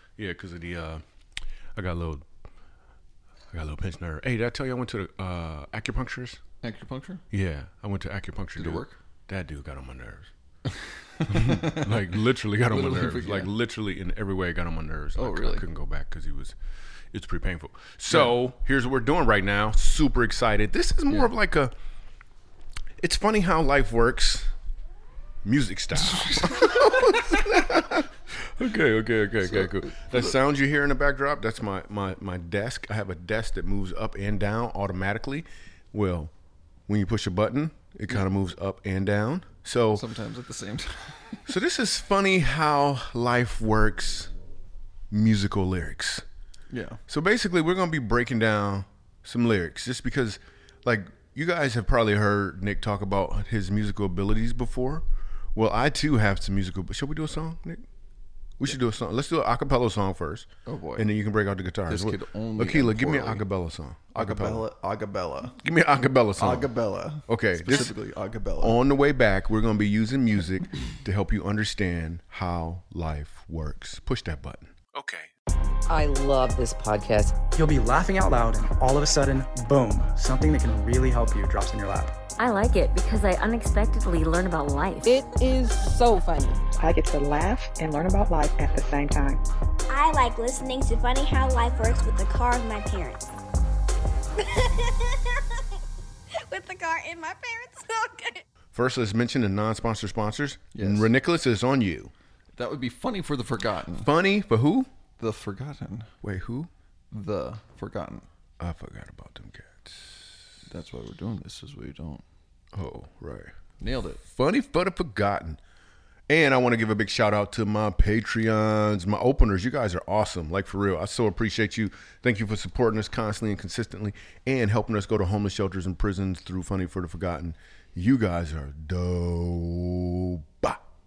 Yeah, because of the uh, I got a little, I got a little pinched nerve. Hey, did I tell you I went to the uh, acupuncturist? Acupuncture? Yeah, I went to acupuncture. it dude. work? That dude got on my nerves. like literally got on my Literally, nerves. yeah. Like literally in every way, got on my nerves. Oh, I, c- I really? couldn't go back because he was. It's pretty painful. So here's what we're doing right now. Super excited. This is more of like a. It's funny how life works. Music style. okay, okay, okay, okay, cool. That sound you hear in the backdrop, that's my, my, my desk. I have a desk that moves up and down automatically. Well, when you push a button, it kind of moves up and down. So, Sometimes at the same time. so this is funny how life works musical lyrics. yeah. So basically, we're going to be breaking down some lyrics just because, like, you guys have probably heard Nick talk about his musical abilities before. Well, I too have some musical. But should we do a song, Nick? We should do a song. Let's do an acapella song first. Oh, boy. And then you can break out the guitars. This What- could only Akilah, end give me an poorly. acapella song. Agabella. Agabella. Give me an acapella Oh. song. Agabella. Okay, this- Specifically Agabella. On the way back, we're going to be using music to help you understand how life works. Push that button. Okay. I love this podcast. You'll be laughing out loud, and all of a sudden, boom, something that can really help you drops in your lap. I like it because I unexpectedly learn about life. It is so funny. I get to laugh and learn about life at the same time. I like listening to Funny How Life Works with the car of my parents. with the car in my parents' pocket. First, let's mention the non-sponsor sponsors. Yes. Renicholas is on you. that would be funny for the forgotten. Funny for who? The forgotten. Wait, who? The forgotten. I forgot about them cats. That's why we're doing this, is we don't. Oh, right. Nailed it. Funny for the forgotten. And I want to give a big shout out to my Patreons, my openers. You guys are awesome. Like for real. I so appreciate you. Thank you for supporting us constantly and consistently and helping us go to homeless shelters and prisons through Funny for the Forgotten. You guys are dope.